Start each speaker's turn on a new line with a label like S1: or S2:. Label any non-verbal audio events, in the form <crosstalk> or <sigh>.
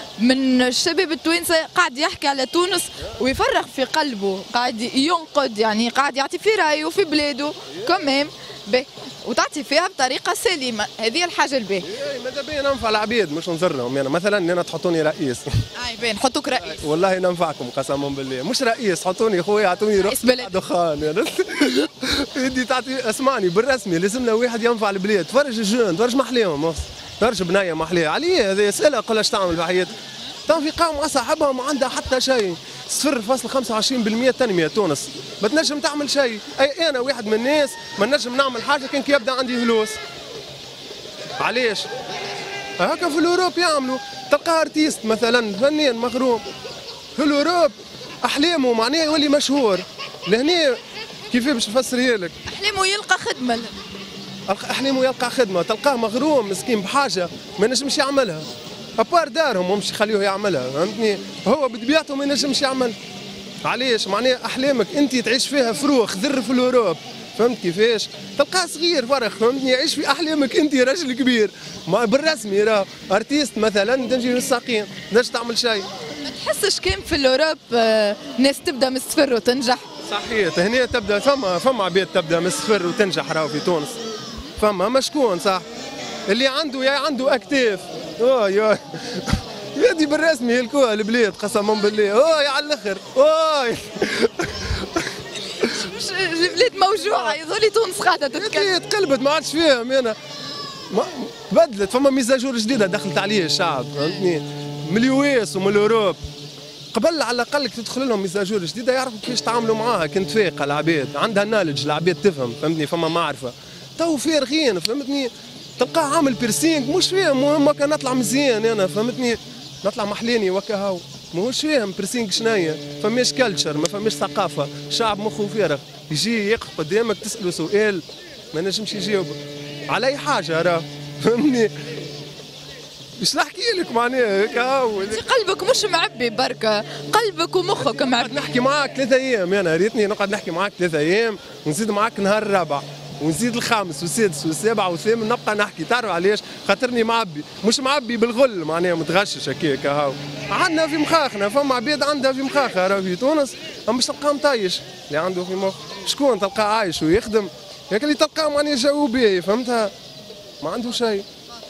S1: من الشباب التوانسة قاعد يحكي على تونس ويفرغ في قلبه قاعد ينقد يعني قاعد يعطي في رأيه في بلاده. كمام به. وتعطي فيها بطريقة سليمة. هذه الحاجة الباهيه
S2: إيه، ماذا بيا؟ ننفع العبيد مش نضرهم يعني مثلا أنا تحطوني رئيس. <laughs>
S1: اي بين. نحطوك رئيس.
S2: والله ننفعكم قسما بالله. مش رئيس حطوني خويا اعطوني
S1: رئيس بلد.
S2: دخان يعني. <laughs> يدي تعطي اسمعني بالرسمي لازمنا واحد ينفع البلاد. تفرج الجون تفرج محليهم. تفرج بناية محلية. عليه هذا اسئله قول اش تعمل في حياتك؟ تو في قام مع صاحبها ما عندها حتى شيء. 0.25% تنمية تونس. ما تنجم تعمل شيء. أي أنا واحد من الناس ما نجم نعمل حاجة كان كي يبدأ عندي فلوس. علاش؟ هكا في الأوروب يعملوا. تلقى أرتيست مثلا فنان مغروم في الأوروب أحلامه معناه يولي مشهور. لهنا كيف باش نفسرها لك؟
S1: أحلامه يلقى
S2: خدمة. أحلامه يلقى خدمة. تلقاه مغروم مسكين بحاجة ما نجمش يعملها. أبار دارهم ومش يخليوه يعملها فهمتني؟ هو بطبيعته ما ينجمش يعمل. علاش؟ معناه أحلامك أنت تعيش فيها فروخ ذر في الأوروب. فهمت كيفاش؟ تلقاه صغير فرق فهمتني؟ يعيش في أحلامك أنت راجل كبير. ما بالرسمي راه أرتيست مثلا تنجي من الساقين ما تعمل شيء.
S1: ما تحسش كان في الأوروب آه، ناس تبدأ من الصفر وتنجح؟
S2: صحيح هنا تبدأ فما فما عباد تبدأ من الصفر وتنجح راهو في تونس. فما ما شكون صح؟ اللي عنده يا عنده أكتاف. أوه يا. يدي بالرسمي الكوها البلاد قسما بالله. أوه يا على الأخر. أوه.
S1: مش البلاد موجوعه يظهر تونس قاعدة تتكلم.
S2: تقلبت ما عادش فيهم أنا ما تبدلت فما ميزاجور جديدة دخلت عليه الشعب فهمتني؟ من اليويس ومن الأوروب. قبل على الأقل تدخل لهم ميزاجور جديدة يعرفوا كيفاش تعاملوا معاها. كنت فايقه العباد عندها نالج العباد تفهم فهمتني؟ فما معرفة. تو فارغين فهمتني؟ تلقاه عامل بيرسينج مش فاهم المهم كان نطلع مزيان أنا فهمتني؟ نطلع محليني وكا هاو. ماهوش فاهم بيرسينج شنيا فماش كلتشر ما فماش ثقافة. شعب مخه فارغ. يجي يقف قدامك تسأله سؤال ما نجمش يجاوبك على أي حاجة راه؟ فهمني مش نحكي لك معناها هيك
S1: قلبك مش معبي بركة. قلبك ومخك معبي.
S2: نحكي معاك ثلاثة أيام أنا ريتني نقعد نحكي معاك ثلاثة أيام ونزيد معاك نهار الرابع. ونزيد الخامس والسادس والسابع والثامن نبقى نحكي. تعرف علاش؟ خاطرني معبي مش معبي بالغل معناها متغشش هكاك هاو عندنا في مخاخنا فما عباد عندها في مخاخها راه في تونس اما باش تلقاه مطيش اللي عنده في مخ شكون تلقاه عايش ويخدم؟ هيك اللي تلقاه معناها جو باهي فهمتها؟ ما عنده شيء.